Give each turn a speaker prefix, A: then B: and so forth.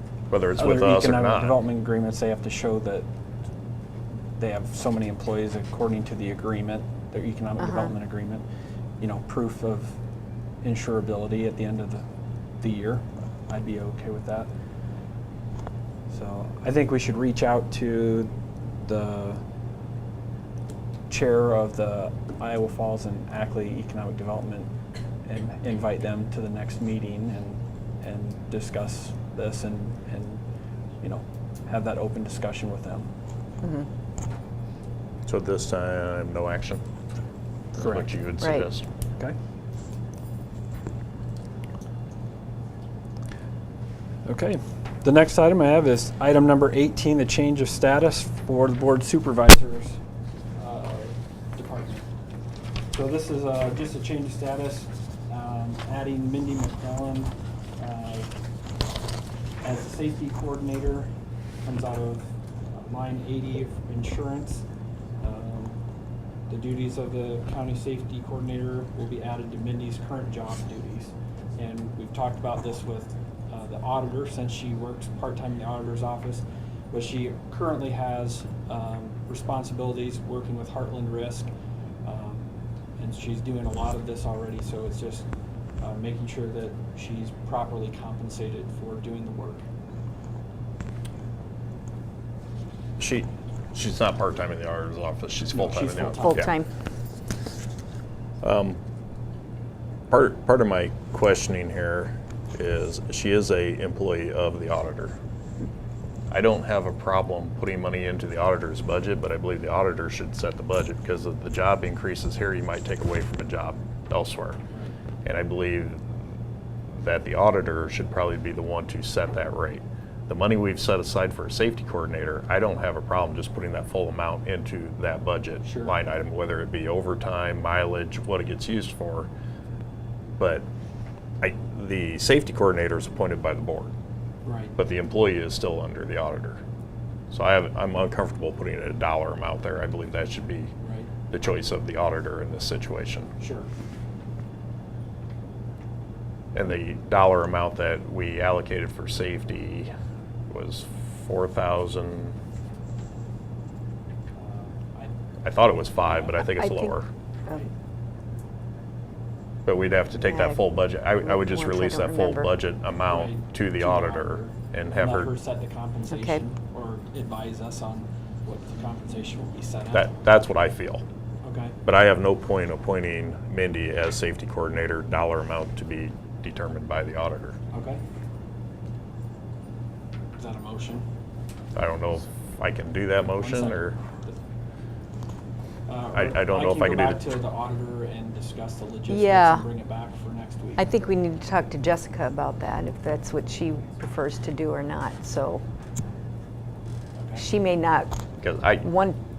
A: whether it's
B: other
A: with us or
B: economic
A: not.
B: development agreements, they have to show that they have so many employees according to the agreement, their economic development agreement. You know, proof of insurability at the end of the, the year. I'd be okay with that. So I think we should reach out to the chair of the Iowa Falls and Ackley Economic Development and invite them to the next meeting and, and discuss this and, and, you know, have that open discussion with them.
A: Mm-hmm. So at this time, no action. That's What
B: Correct.
A: you would
C: Right.
A: suggest.
B: Okay? Okay. The next item I have is item number 18, the change of status for the board supervisors uh, department. So this is uh, just a change of status, um, adding Mindy McMillan uh, as a safety coordinator, comes out of uh, line 80 of insurance. Um, The duties of the county safety coordinator will be added to Mindy's current job duties. And we've talked about this with uh, the auditor, since she works part-time in the auditor's office, but she currently has um, responsibilities working with Heartland Risk um, and she's doing a lot of this already, so it's just uh, making sure that she's properly compensated for doing the work.
A: She, she's not part-time in the auditor's office, she's
B: No,
A: full-time
B: she's
A: in the.
B: full-time.
A: yeah.
C: Full-time.
A: Part, part of my questioning here is, she is a employee of the auditor. I don't have a problem putting money into the auditor's budget, but I believe the auditor should set the budget because if the job increases here, you might take away from a job elsewhere. And I believe that the auditor should probably be the one to set that rate. The money we've set aside for a safety coordinator, I don't have a problem just putting that full amount into that budget
B: Sure.
A: line item, whether it be overtime, mileage, what it gets used for. But I, the safety coordinator is appointed by the board,
B: Right.
A: but the employee is still under the auditor. So I have, I'm uncomfortable putting a dollar amount there. I believe that should be
B: Right,
A: the choice of the auditor in this situation.
B: sure.
A: And the dollar amount that we allocated for safety was four thousand,
B: Uh, I-
A: I thought it was five, but I think it's
C: I think-
A: lower.
C: Um,
A: But we'd have to take that
C: Yeah.
A: full budget, I, I would just
C: Which I
A: release
C: don't
A: that full
C: remember.
A: budget amount
B: right,
A: to the auditor and have her,
B: set the compensation or advise us on what the compensation will be set at.
A: that, that's what I feel.
B: Okay,
A: But I have no point appointing Mindy as safety coordinator, dollar amount to be determined by the auditor.
B: okay. Is that a motion?
A: I don't know if I can do that
B: One
A: motion
B: second.
A: or,
B: Uh,
A: I- I don't know if I can do
B: go back
A: the-
B: to the auditor and discuss the logistics
C: Yeah.
B: and bring it back for next week.
C: I think we need to talk to Jessica about that, if that's what she prefers to do or not. So
B: Okay.
C: she may not
A: because I,
C: want,